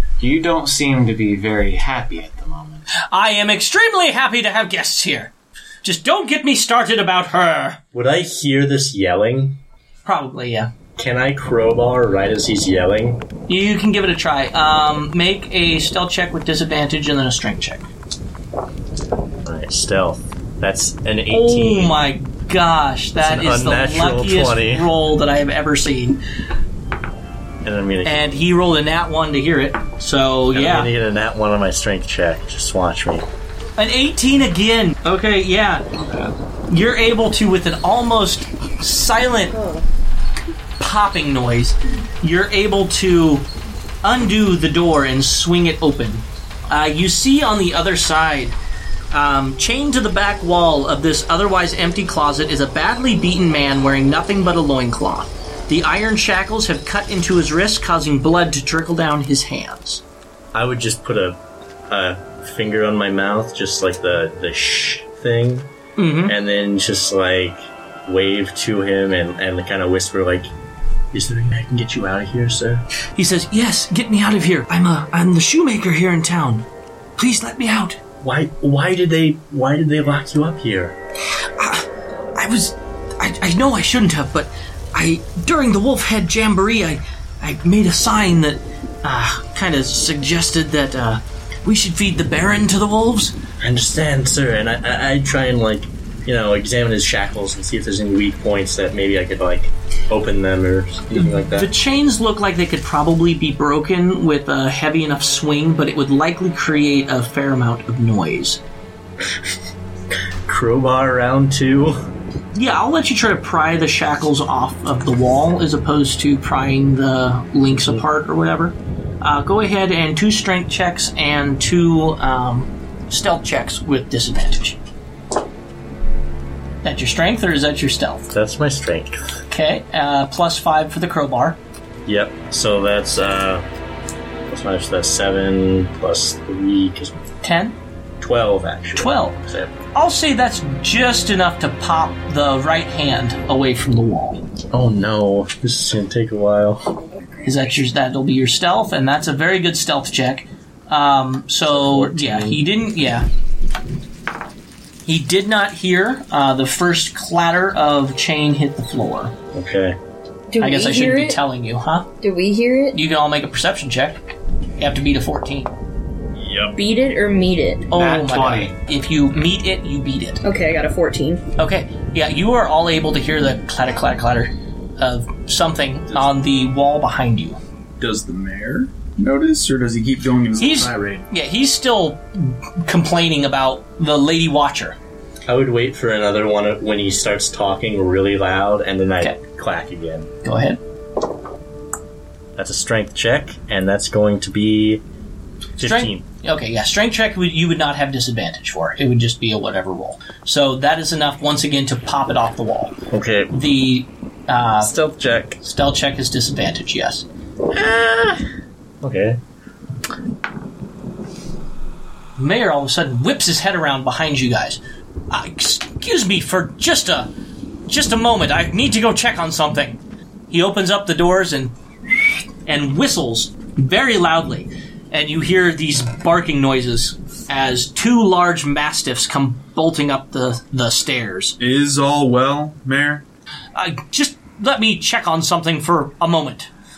You don't seem to be very happy at the moment. I am extremely happy to have guests here. Just don't get me started about her. Would I hear this yelling? Probably, yeah. Can I crowbar right as he's yelling? You can give it a try. Um, make a stealth check with disadvantage and then a strength check. Alright, stealth. That's an Oh eighteen. my gosh, that an is the unnatural luckiest 20. roll that I have ever seen. And I'm gonna, And he rolled a nat one to hear it. So and I'm gonna Eh, yeah, get a nat one on my strength check. Just watch me. an eighteen again. Okay, yeah, you're able to with an almost silent popping noise. You're able to undo the door and swing it open. Uh, you see on the other side Um, chained to the back wall of this otherwise empty closet is a badly beaten man wearing nothing but a loincloth. The iron shackles have cut into his wrists, causing blood to trickle down his hands. I would just put a, a finger on my mouth, just like the the shh thing, and then just like wave to him and and kind of whisper like, "Is there any way I can get you out of here, sir?" He says, "Yes, get me out of here. I'm a I'm the shoemaker here in town. Please let me out. Why why did they why did they lock you up here? I was I, I know I shouldn't have, but I during the Wolf Head Jamboree, I I made a sign that uh, kind of suggested that uh, we should feed the Baron to the wolves." I understand, sir, and I I I'd try and like you know examine his shackles and see if there's any weak points that maybe I could like open them or anything like The that. chains look like they could probably be broken with a heavy enough swing, but it would likely create a fair amount of noise. Crowbar round two. Yeah, I'll let you try to pry the shackles off of the wall as opposed to prying the links apart or whatever. Uh, go ahead and two strength checks and two um, stealth checks with disadvantage. That your strength or is that your stealth? That's my strength. Okay, uh, plus five for the crowbar. Yep. So that's uh, plus five. So that's seven plus three, just Ten. twelve actually. 12. So, I'll say that's just enough to pop the right hand away from the wall. oh no, this is gonna take a while. Is that your that'll be your stealth, and that's a very good stealth check. Um, so yeah, he didn't. Yeah, he did not hear uh, the first clatter of chain hit the floor. Okay. Do I we guess I hear shouldn't be it? telling you, huh? Do we hear it? You can all make a perception check. You have to beat a fourteen. Yep. Beat it or meet it? Oh Nat my 20. god! If you meet it, you beat it. Okay, I got a 14. Okay, yeah, you are all able to hear the clatter, clatter, clatter of something on the wall behind you. Does the mayor notice, or does he keep going in his He's- tirade? Yeah, he's still complaining about the Lady Watcher. I would wait for another one of- when he starts talking really loud, and then I Okay. clack again. Go ahead. That's a strength check, and that's going to be fifteen. Strength. Okay, yeah, strength check would, you would not have disadvantage for. It would just be a whatever roll. So that is enough once again to pop it off the wall. Okay. The uh, Stealth check. stealth check is disadvantage. Yes. Okay. Mayor all of a sudden whips his head around behind you guys. Uh, excuse me for just a just a moment. I need to go check on something. He opens up the doors and and whistles very loudly, and you hear these barking noises as two large mastiffs come bolting up the the stairs. Is all well, Mayor? Uh, just let me check on something for a moment.